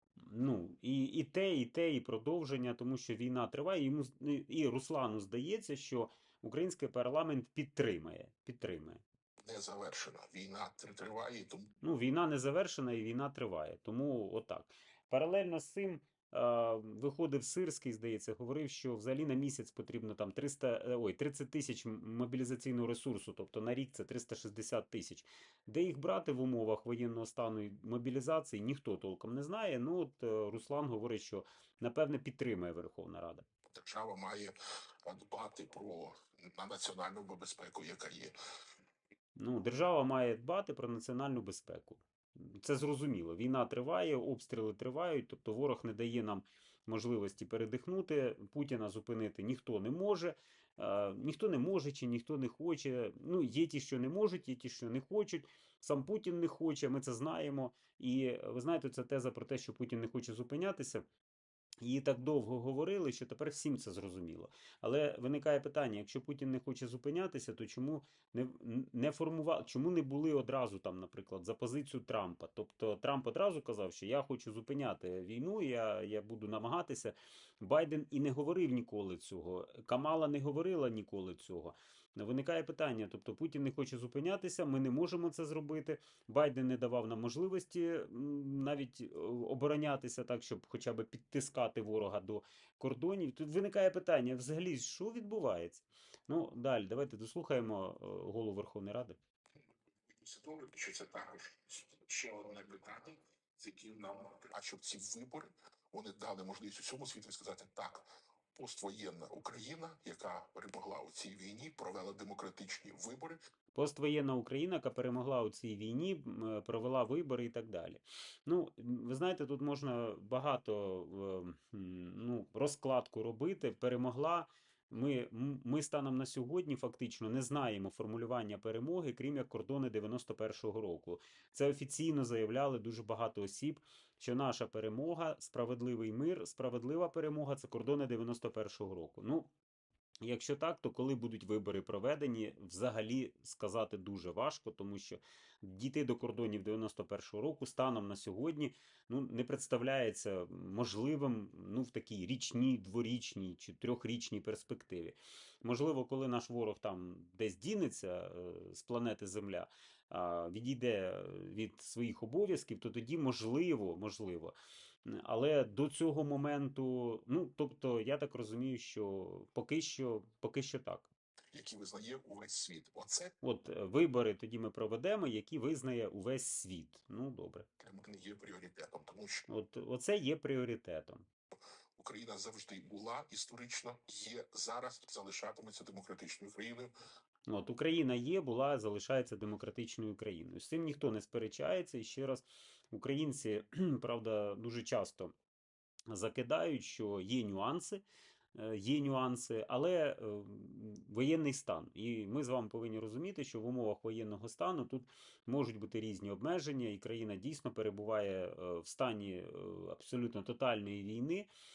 Ну і і те, і те, і продовження, тому що війна триває. Йому і Руслану здається, що український парламент підтримає. Підтримає. Не завершена. Війна триває. Тому ну війна не завершена і війна триває. Тому отак. Паралельно з цим. Виходив Сирський, здається, говорив, що взагалі на місяць потрібно там 300, е, ой, 30 тисяч мобілізаційного ресурсу, тобто на рік це 360 тисяч. Де їх брати в умовах воєнного стану і мобілізації, ніхто толком не знає. Ну от е, Руслан говорить, що напевне підтримує Верховна Рада. Держава має дбати про на національну безпеку, яка є. Ну, держава має дбати про національну безпеку. Це зрозуміло. Війна триває, обстріли тривають, тобто ворог не дає нам можливості передихнути. Путіна зупинити ніхто не може. Ніхто не може чи ніхто не хоче. Ну, є ті, що не можуть, є ті, що не хочуть. Сам Путін не хоче, ми це знаємо. І ви знаєте, це теза про те, що Путін не хоче зупинятися. Її так довго говорили, що тепер всім це зрозуміло. Але виникає питання: якщо Путін не хоче зупинятися, то чому не не формував, чому не були одразу там, наприклад, за позицію Трампа? Тобто Трамп одразу казав, що я хочу зупиняти війну, я, я буду намагатися. Байден і не говорив ніколи цього. Камала не говорила ніколи цього. Виникає питання: тобто Путін не хоче зупинятися, ми не можемо це зробити. Байден не давав нам можливості навіть е, оборонятися так, щоб хоча б підтискати ворога до кордонів. Тут виникає питання: взагалі, що відбувається? Ну далі, давайте дослухаємо е, голову Верховної Ради. Усвідомлювати, що це також ще одне питання, з яким нам а щоб ці вибори вони дали можливість усьому світу сказати так поствоєнна Україна, яка перемогла у цій війні, провела демократичні вибори. Поствоєнна Україна, яка перемогла у цій війні, е, провела вибори і так далі. Ну, ви знаєте, тут можна багато ну, розкладку робити. Перемогла ми ми станом на сьогодні фактично не знаємо формулювання перемоги, крім як кордони 91-го року. Це офіційно заявляли дуже багато осіб, що наша перемога, справедливий мир, справедлива перемога це кордони 91-го року. Ну, Якщо так, то коли будуть вибори проведені, взагалі сказати дуже важко, тому що дійти до кордонів 91-го року станом на сьогодні ну, не представляється можливим ну, в такій річній, дворічній чи трьохрічній перспективі. Можливо, коли наш ворог там десь дінеться е, з планети Земля, відійде від своїх обов'язків, то тоді можливо, можливо. Але до цього моменту, ну тобто, я так розумію, що поки що, поки що так. які визнає увесь світ. Оце От е, вибори тоді ми проведемо, які визнає увесь світ. Ну добре. для мене є пріоритетом, тому що От оце є пріоритетом. Україна завжди була історично, є зараз і залишатиметься демократичною країною. От Україна є, була, залишається демократичною країною. З цим ніхто не сперечається. І ще раз, українці, правда, дуже часто закидають, що є нюанси. е, Є нюанси, але е, воєнний стан. І ми з вами повинні розуміти, що в умовах воєнного стану тут можуть бути різні обмеження, і країна дійсно перебуває е, в стані абсолютно тотальної війни.